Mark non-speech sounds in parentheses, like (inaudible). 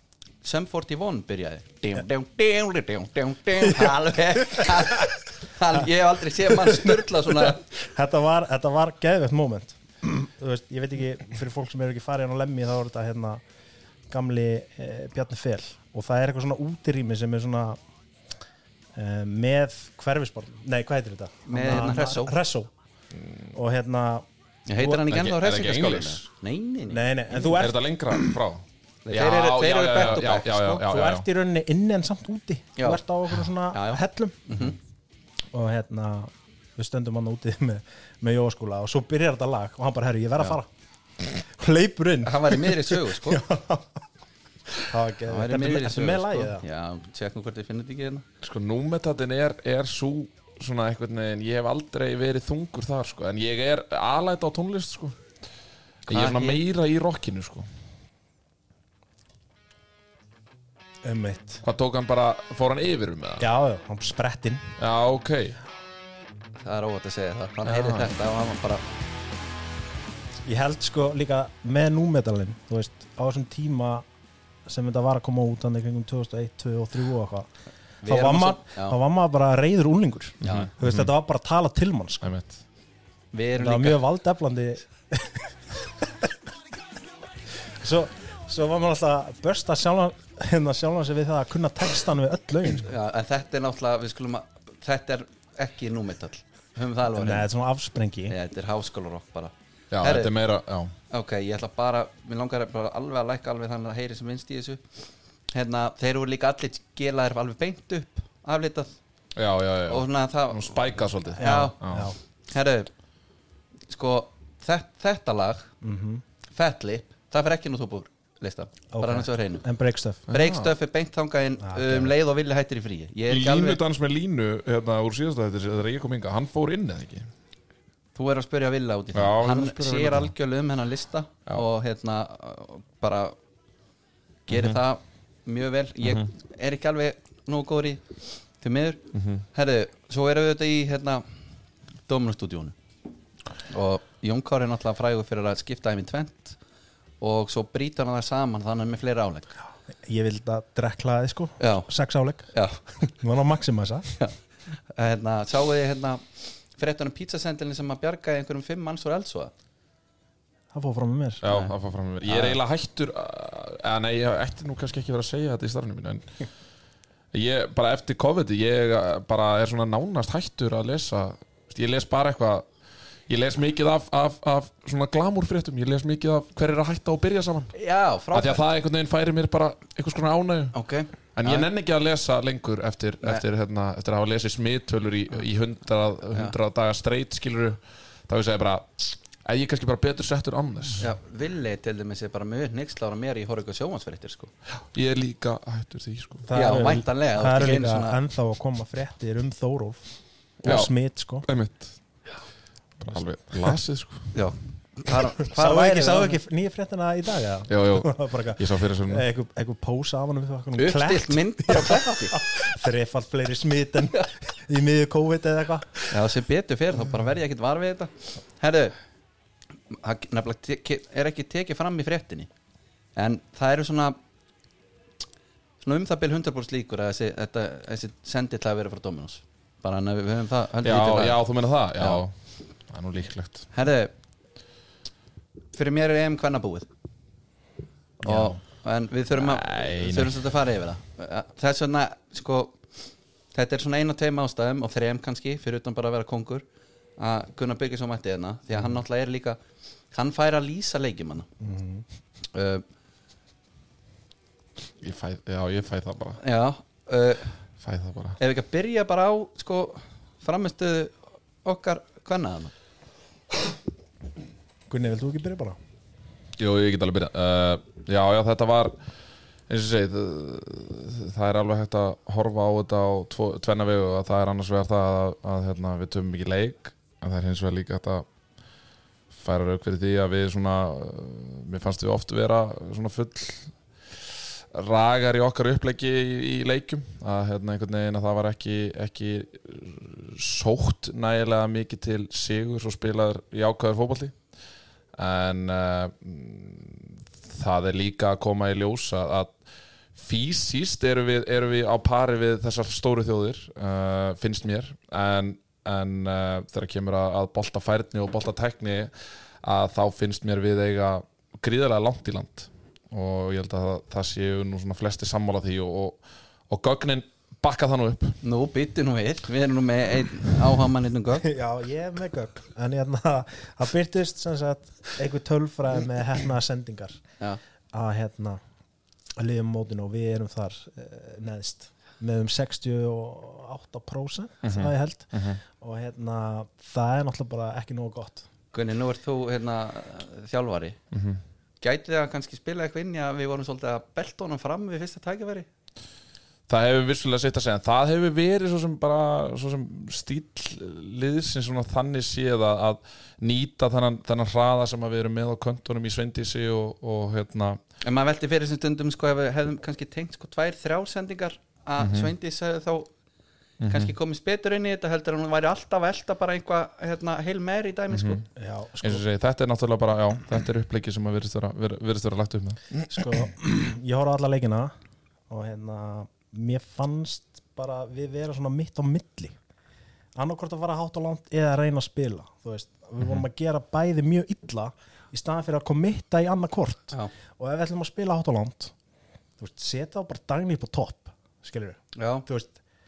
Sum 41 byrjaði Djum, djum, djum, djum, djum, djum Alveg hann, Ég hef aldrei séð mann störla svona Þetta var, þetta var geðveikt moment Þú veist, ég veit ekki, fyrir fólk sem eru ekki farið hann á lemmi þá er þetta hérna gamli e, Bjarni Fel og það er eitthvað svona útirými sem er svona e, með hverfisborð Nei, hvað heitir þetta? Með, Hanna- hérna, hressó. Hressó og hérna Ég heitir hann ekki ennþá Er það ekki- er það ekki hressingaskóli English? Nei, nei, nei Nei, nei, en þú Er ert, þetta lengra frá? Þeir eru- þeir eru back to back, já, já, já, sko. já, þú já, ert í rauninni inni en samt úti Já. Mhm. Þú ert á okkur svona Já, já. hellum og hérna við stöndum hann úti með, með jóskúla og svo byrjar þetta lag og hann bara, herru, ég verð að fara hleypur inn Hann var í miðri sögu, (laughs) sko Það var Hann var í geðvægt. Ertu miðri með- ertu sögu, með sko. lagið það? Já, tjekkum hvort þið finnum þetta ekki hérna Sko númetatin er, er svo svona einhvern veginn, ég hef aldrei verið þungur þar sko, en ég er alæt á tónlist sko Ég Hvað er svona er- meira í rockinu sko Um eitt Hvað tók hann bara, fór hann yfir um það? Já, já, hann sprett inn Já, ok Það er óvægt að segja það Hann heyrði þetta og hann var bara Ég held sko líka með númetalin Þú veist, á þessum tíma sem þetta var að koma út Þannig kringum 2001, 2002 og 2003 og eitthvað Við Þá erum var, að maður, svo- já. þá var maður bara reyður úlingur Þú Já. Mhm. veist, þetta var bara að tala til mann sko. Æmitt. Við Það erum var líka mjög valdeflandi (laughs) Svo, svo var maður alltaf að börsta sjálfan hérna sjálfan sig við það að kunna textan við öll lögin sko. Já, En þetta er náttúrulega, við skulum að Þetta er ekki númetall Höfum það alveg á Nei, hreinu. þetta er svona afsprengi Nei, þetta er háskólarokk bara Já, Herri, þetta er meira, já Ok, ég ætla bara, mér langar bara alveg að lækka alveg þannig að heyri sem vinst í þessu Hérna, þeir voru líka allir gelaðir alveg beint upp, aflitað Já, já, já, og já. svona það, Hún spækað svolítið já, já. Já. herru sko, þetta, þetta lag mm Fat Lip, það fyrir ekki nú tópur lista, Ok. bara hann svo hreinu En break stuff Breakstöf er beint þangað inn um leið og vilja hættir í fríi Ég er ekki Línu alveg, dans með línu hérna úr síðasta þetta þegar ég kom inga hann fór inn eða ekki þú er að spyrja Villa út í Já, það ég er Hann að spyrja sér Villa. algjörlega um hennan lista og hérna uh, bara gerir Mhm. það mjög vel Ég er ekki alveg nógu góður í til miður Mhm. Herðu, svo erum við þetta í hérna Dóminustúdíónu og Jón Kár er náttúrulega frægur fyrir að skipta þeim í tvent og svo brýta hann það saman þannig að hann er með fleiri áleg Ég vildi að drekla þið sko Já, Sex áleik (laughs) já Nú var hann að maximæsa Já. hérna, sáu þið hérna fréttunum pítsasendilin sem að bjargaði einhverjum fimm manns úr eldsvoða Það fór fram með mér Já, það fór fram með mér Ég er eiginlega hættur að- að Nei, ég ætti nú kannski ekki verið að segja þetta í starfinu mínu En (laughs) ég, bara eftir COVID Ég eh, bara er svona nánast hættur að lesa Þú veist, Ég les bara eitthvað Ég les mikið af, af, af svona glamúrfréttum Ég les mikið af hver er að hætta og byrja saman já, Af því frábært að það einhvern veginn færi mér bara einhvers konar ánægju ok, En ég nenni ekki að lesa lengur eftir, eftir, hérna, eftir að hafa lesið smittölur í, í 100, 100 daga streit skiluru þá ég segi bara að ég er kannski bara betur settur án þess já, villi til dæmis er bara mjög neykslára mér í horfðu sjóhansfréttir sko. Ég er líka hættur því sko Já, eru- væntanlega, þú Það ert eru ekki einu líka svona- ennþá að koma fréttir um Þórólf Já. Og smitt sko Einmitt Bara alveg lasið sko já (laughs) Hvar, Sáu væri ekki, það? Mm. sáu ekki nýja fréttina í dag eða? (laughs) Jú, jú. Það var bara eitthvað- (laughs) Ég sá fyrir sem Eh, einhver, einhver pósa af hann við okkur uppstilt mynd (laughs) á kletti þrefald fleiri smit (laughs) en (laughs) í miðju COVID eða eitthvað já, sem betur fyrir, þá bara verð ég ekkert var við þetta herru það nefnilega te- er ekki tekið fram í fréttinni en það eru svona svona um það byrð 100% líkur að þessi, þetta, þessi sendill að vera frá Dominos bara en að við höfum það höldum Já, því til haga. já, þú meina það Já, það er nú líklegt Herðu Fyrir mér er EM kvennabúið og, En við þurfum að Nei, nei. Þurfum svolítið að fara yfir það Þess vegna sko Þetta er svona ein og tveim ástæðum og þreim kannski Fyrir utan bara að vera kongur Að Gunnar byggja svo mætti hérna Því að hann náttúrulega er líka Hann fær að lýsa leikjumanna mm ég fæ, Já, ég fæ það bara Já uh, Fæ það bara Ef við ekki að byrja bara á sko Framistuðu okkar hérna. kvennaðana Gunni, vilt þú ekki byrja bara? Jú, ég get alveg byrjað uh, Já, já, þetta var eins og segið það er alveg hægt að horfa á þetta á tvo, tvenna vegu að það er annars vegar það að, að hérna, við töfum ekki leik en það er hins vegar líka hægt að færa rauk fyrir því að við svona eh, mér fannst við oft vera svona full ragar í okkar uppleggi í, í leikum að hérna einhvern veginn að það var ekki, ekki sótt nægilega mikið til sigur svo spilaður í ákvæður fótbolti en uh, það er líka að koma í ljós að, að fysiskt erum við, erum við á pari við þessar stóru þjóðir uh, finnst mér en, en uh, þegar kemur að, að bolta færni og bolta tækni að þá finnst mér við eiga gríðarlega langt í land og ég held að það, það séu nú svona flesti sammála því og, og, og gögnin bakka það nú upp Nú býttu nú við Við erum nú með einn áhamann einn um gögn (laughs) Já, ég er með gögn en hérna, það byrtist sem sagt einhver tölfræði með hefna sendingar Já að hérna að liðum mótinu og við erum þar uh, neðst með um 68% það ég held og hérna, það er náttúrulega bara ekki nógu gott Gunni, nú ert þú hérna þjálfari mm -hmm. Gæti það kannski spila eitthvað inn í að við vorum svolítið að belta honum fram við fyrsta tækifæri? Það hefur vissulega sitt að segja en það hefur verið svo sem bara svo sem stíl liðsins svona þannig séð að, að nýta þennan, þennan hraða sem að við erum með á köntunum í Svendísi og, og hérna En maður velti fyrir þessum stundum sko ef við hefðum kannski tengt sko tvær, þrjár sendingar að mm Sveindís hefði þá kannski komist betur inn í þetta heldur en hún væri alltaf að elta bara einhvað hérna, heil meir í dæmi sko Já, sko, eins og segi þetta er náttúrulega bara, já, þetta er uppleiki sem að virðist vera, vera, virðist vera lagt upp með sko, ég horfði á alla leikina og hérna mér fannst bara við vera svona mitt á milli annarkvort að fara hátt og langt eða að reyna að spila þú veist, við vorum að gera bæði mjög illa í staðan fyrir að komitta í annarkvort Já. og ef við ætlum að spila hátt og langt þú veist, setja þá bara dagni upp á topp skilur Já, þú veist,